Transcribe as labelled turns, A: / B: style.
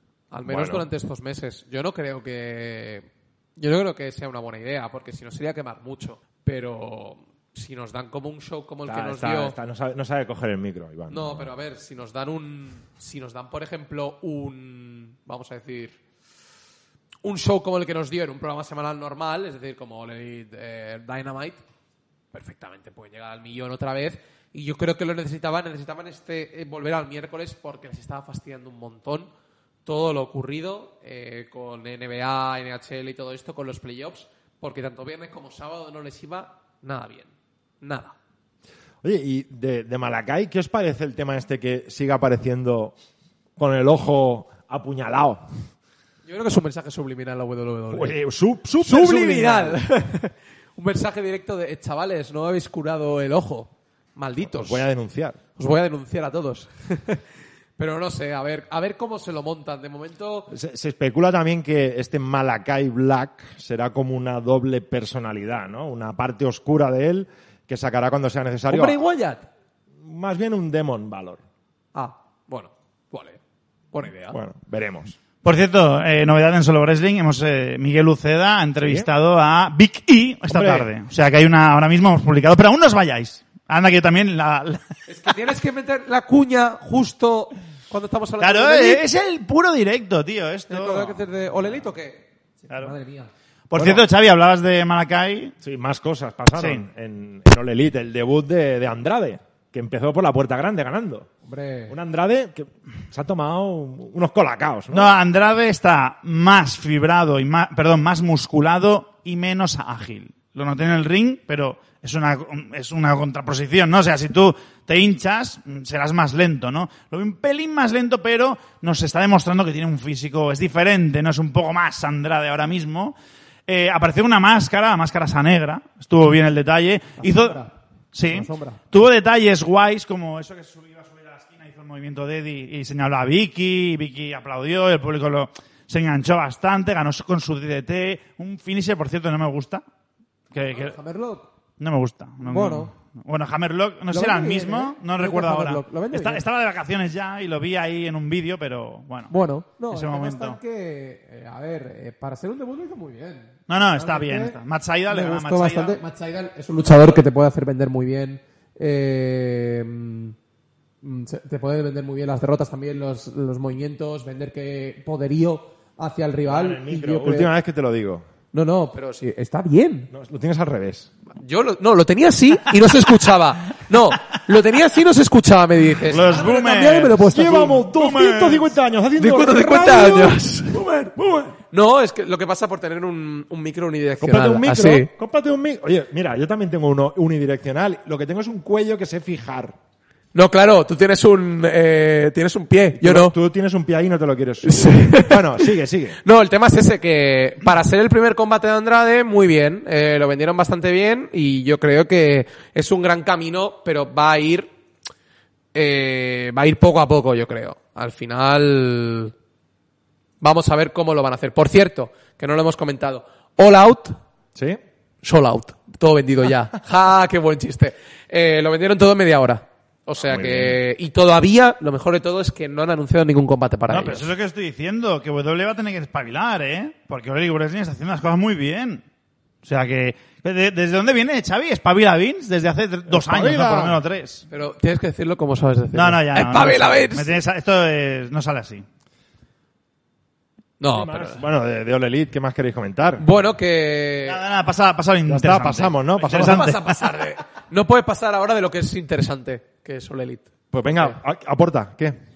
A: Al menos
B: Bueno.
A: durante estos meses. Yo no creo que. Yo no creo que sea una buena idea, porque si no sería quemar mucho. Pero si nos dan como un show como el
B: Está-
A: que nos
B: está-
A: dio.
B: está- no, sabe, no sabe coger el micro, Iván.
A: No, pero a ver, si nos dan un. Si nos dan, por ejemplo, un. Vamos a decir. Un show como el que nos dio en un programa semanal normal, es decir, como All Elite, eh, Dynamite, perfectamente puede llegar al millón otra vez. Y yo creo que lo necesitaban, necesitaban este eh, volver al miércoles porque les estaba fastidiando un montón todo lo ocurrido eh, con NBA, NHL y todo esto, con los playoffs, porque tanto viernes como sábado no les iba nada bien. Nada.
B: Oye, y de, de Malakai, ¿qué os parece el tema este que siga apareciendo con el ojo apuñalado?
A: Yo creo que es un mensaje subliminal la WWE.
B: Oye, sub- súper
A: subliminal. un mensaje directo de, "Eh, chavales, no habéis curado el ojo. Malditos.
B: Os voy a denunciar.
A: Os voy a denunciar a todos. Pero no sé, a ver, a ver cómo se lo montan. De momento,
B: Se, se especula también que este Malakai Black será como una doble personalidad, ¿no? Una parte oscura de él que sacará cuando sea necesario.
A: hombre y Wyatt.
B: Más bien un Demon Valor.
A: Ah, bueno, vale. Buena idea.
B: Bueno, veremos.
C: Por cierto, eh, novedad en Solo Wrestling, hemos eh, Miguel Uceda ha entrevistado a Big E esta
B: Hombre.
C: tarde. O sea que hay una, ahora mismo hemos publicado, pero aún no os vayáis. Anda que yo también la... la-
A: Es que tienes que meter la cuña justo cuando estamos hablando
C: Claro,
A: de
C: eh, es el puro directo, tío,
A: ¿Tengo que
C: esto.
A: hacer de Olelito qué?
C: Claro.
A: Madre mía.
C: Por
B: Bueno.
C: cierto, Xavi, hablabas de Malakai.
B: Sí, más cosas pasaron en, en All Elite. El debut de, de Andrade, que empezó por la puerta grande ganando.
A: Hombre.
B: Un Andrade que se ha tomado un- unos colacaos, ¿no?
C: No, Andrade está más fibrado y más, perdón, más musculado y menos ágil. Lo noté en el ring, pero es una, es una contraposición, ¿no? O sea, si tú te hinchas, mm, serás más lento, ¿no? Lo vi un pelín más lento, pero nos está demostrando que tiene un físico, es diferente, ¿no? Es un poco más Andrade ahora mismo. Eh, apareció una máscara, la máscara esa negra, estuvo bien el detalle. Hizo,
A: sombra.
C: sí,
A: La sombra.
C: tuvo detalles guays como eso que subió a subir a la esquina, hizo el movimiento de Eddie y señaló a Vicky, y Vicky aplaudió, el público lo, se enganchó bastante, ganó con su DDT, un finisher, por cierto, no me gusta. Que, que-
A: Hammerlock.
C: no me gusta. no-
A: Bueno.
C: Bueno, Hammerlock, no sé
A: Lo
C: si era el
A: vende bien,
C: mismo,
A: ¿eh?
C: no
A: Creo que
C: recuerdo ahora.
A: Hammerlock, lo vende
C: Esta-
A: bien.
C: estaba de vacaciones ya y lo vi ahí en un vídeo, pero bueno.
A: Bueno, no,
C: Ese
A: el tema
C: momento.
A: está en que, eh, a ver, eh, para ser un debut lo hizo muy bien.
C: No, no, está
A: Realmente,
C: bien, está. Matt Sydal,
A: me
C: le gana
A: gustó
C: Matt Sydal.
A: bastante. Matt Sydal es un luchador que te puede hacer vender muy bien. eh, mm, se- te puede vender muy bien las derrotas también, los, los movimientos, vender que poderío hacia el rival.
B: En el
A: y
B: micro.
A: yo creo-
B: Última vez que te lo digo.
A: No, no, pero sí, está bien.
B: No, lo tienes al revés.
A: Yo no, lo tenía así y no se escuchaba. No, lo tenía así y no se escuchaba, me dices.
C: Los boomers.
B: Pues Llevamos
C: Boomer.
B: 250 años haciendo
A: 250
B: radio.
A: años.
B: Boomer, boomer.
A: No, es que lo que pasa por tener un, un micro unidireccional. Ah,
B: Cómprate un micro.
A: así.
B: Cómprate un micro. Oye, mira, yo también tengo uno unidireccional. Lo que tengo es un cuello que sé fijar.
A: No, claro, tú tienes un, eh, tienes un pie, yo
B: Tú-
A: no.
B: Tú tienes un pie ahí y no te lo quieres subir. Bueno, sigue, sigue.
A: No, el tema es ese, que para ser el primer combate de Andrade, muy bien, eh, lo vendieron bastante bien y yo creo que es un gran camino, pero va a ir, eh, va a ir poco a poco, yo creo. Al final, vamos a ver cómo lo van a hacer. Por cierto, que no lo hemos comentado, All Out
B: ¿Sí?
A: Sold out. Todo vendido ya. ¡Ja! ¡Qué buen chiste! Eh, lo vendieron todo en media hora. O sea
B: Muy
A: que... Y todavía, lo mejor de todo es que no han anunciado ningún combate para
C: No, pero
A: ellos.
C: eso es lo que estoy diciendo, que W va a tener que espabilar, ¿eh? Porque Ole Wrestling está haciendo las cosas muy bien. O sea que, ¿de- ¿desde dónde viene Xavi? Espabila Vince desde hace tre- dos
B: Espabila.
C: años, ¿no? por lo menos tres.
A: Pero tienes que decirlo como sabes decirlo.
C: No, no, ya. no,
A: ¡Espabila,
C: no,
A: Vince!
C: me tienes- esto es- no sale así.
B: Eh,
A: No,
B: ¿Qué
A: pero...
B: más? Bueno, de, de All Elite, ¿qué más queréis comentar?
A: Bueno, que...
C: Nada, nada, pasa, pasa lo interesante.
B: pasamos, ¿no? Pasamos.
A: no
C: Interesante.
A: vas a pasar de... No puedes pasar ahora de lo que es interesante, que es All Elite.
B: Eh. Pues venga, a- aporta, ¿qué?